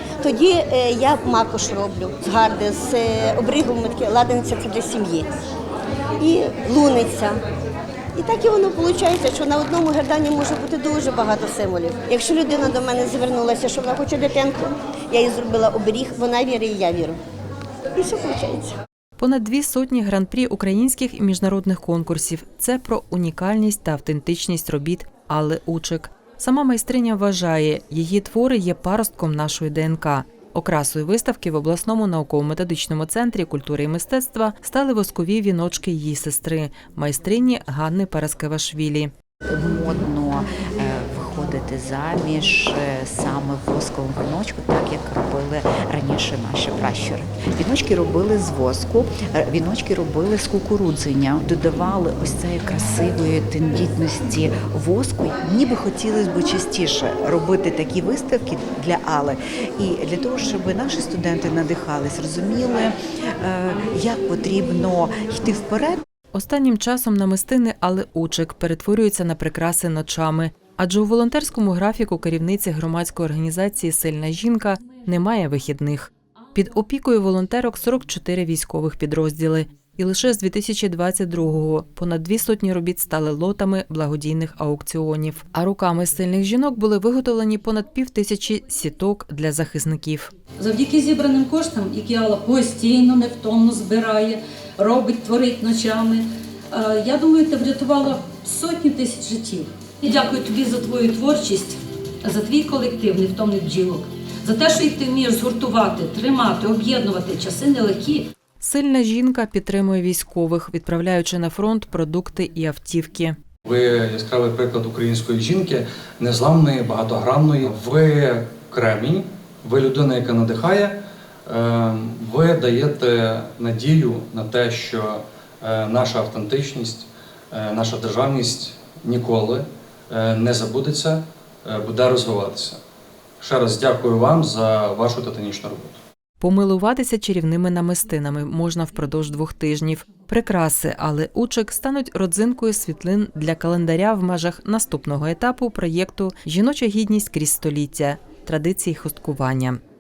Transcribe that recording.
Тоді е, я макош роблю з гарди, з обригом таке ладаниця це для сім'ї. І луниця. І так і воно виходить, що на одному гердані може бути дуже багато символів. Якщо людина до мене звернулася, що вона хоче дитинку, я їй зробила оберіг, вона вірить, і я вірю. І все виходить. Понад дві сотні гран-прі українських і міжнародних конкурсів. Це про унікальність та автентичність робіт Алли Учик. Сама майстриня вважає, її твори є паростком нашої ДНК. Окрасою виставки в обласному науково-методичному центрі культури і мистецтва стали воскові віночки її сестри, майстрині Ганни Параскевашвілі. модно е, виходити заміж е, саме в восковому віночку, так як робили раніше наші пращури. Віночки робили з воску, е, віночки робили з кукурудзення, додавали ось цієї красивої тендітності воску. Ніби хотілося б частіше робити такі виставки для Али, і для того, щоб наші студенти надихались, розуміли, е, як потрібно йти вперед. Останнім часом намистини Алли Учик перетворюються на прикраси ночами, адже у волонтерському графіку керівниці громадської організації Сильна жінка немає вихідних. Під опікою волонтерок 44 військових підрозділи. І лише з 2022-го понад дві сотні робіт стали лотами благодійних аукціонів. А руками сильних жінок були виготовлені понад пів тисячі сіток для захисників. Завдяки зібраним коштам, які Алла постійно, невтомно збирає, робить, творить ночами. е, Я думаю, ти врятувала сотні тисяч життів. І дякую тобі за твою творчість, за твій колектив невтомних бджілок, за те, що їх ти вмієш згуртувати, тримати, об'єднувати часи нелегкі. Сильна жінка підтримує військових, відправляючи на фронт продукти і автівки. Ви яскравий приклад української жінки, незламної, багатогранної. Ви кремінь, ви людина, яка надихає. Е, Ви даєте надію на те, що е, наша автентичність, е, наша державність ніколи е, не забудеться, буде розвиватися. Ще раз дякую вам за вашу титанічну роботу. Помилуватися чарівними намистинами можна впродовж двох тижнів. Прикраси, але учик стануть родзинкою світлин для календаря в межах наступного етапу проєкту Жіноча гідність крізь століття традиції хосткування.